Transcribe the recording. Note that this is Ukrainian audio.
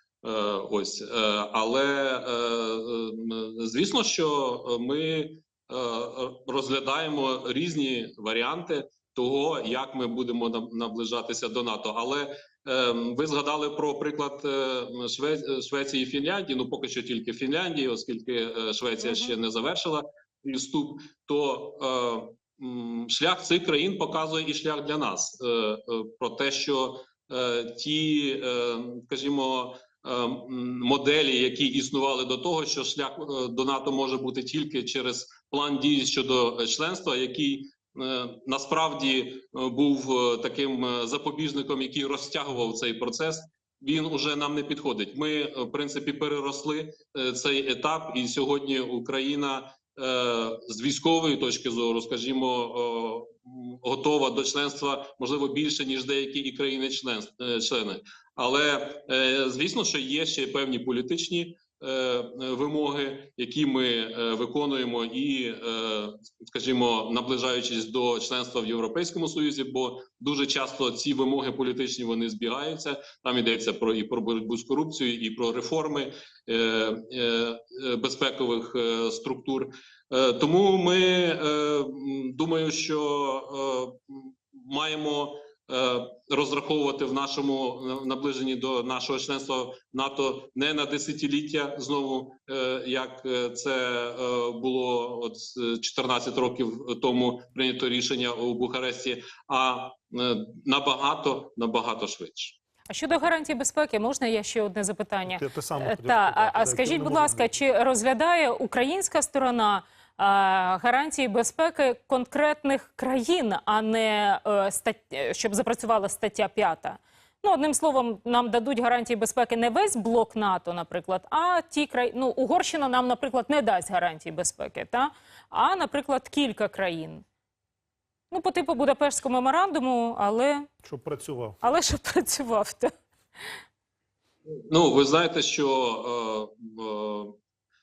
Е, ось, е, але е, е, звісно, що ми е, розглядаємо різні варіанти того, як ми будемо наближатися до НАТО. Але е, ви згадали про приклад е, Шве- Швеції і Фінляндії. Ну поки що тільки Фінляндії, оскільки е, Швеція Мгм. ще не завершила вступ, то е, шлях цих країн показує і шлях для нас е, про те, що е, ті, е, скажімо. Моделі, які існували до того, що шлях до НАТО може бути тільки через план дій щодо членства, який насправді е, був е, таким е, запобіжником, який розтягував цей процес. Він уже нам не підходить. Ми е, в принципі переросли е, цей етап, і сьогодні Україна е, з військової точки зору, скажімо, готова до членства можливо більше ніж деякі і країни член, е, члени. Але е, звісно, що є ще певні політичні е, е, вимоги, які ми е, виконуємо, і е, скажімо, наближаючись до членства в Європейському Союзі, бо дуже часто ці вимоги політичні вони збігаються. Там йдеться про і про боротьбу з корупцією, і про реформи е, е, е, безпекових е, структур. Е, тому ми е, думаю, що е, маємо е, розраховувати в нашому е, наближенні до нашого членства НАТО не на десятиліття знову, е, як е, це е, було от 14 років тому прийнято рішення у Бухаресті, а е, набагато набагато швидше. А щодо гарантій безпеки, можна я ще одне запитання? Те- те саме Е, Та, а, а скажіть, будь ласка, чи розглядає українська сторона гарантії безпеки конкретних країн, а не е, щоб запрацювала стаття 5? Ну, одним словом, нам дадуть гарантії безпеки не весь блок НАТО, наприклад, а ті країни. Ну, Угорщина нам, наприклад, не дасть гарантії безпеки, та? а, наприклад, кілька країн. Ну, по типу Будапештського меморандуму, але, Щоб працював. але щоб працював. Та. Ну, ви знаєте, що е, е,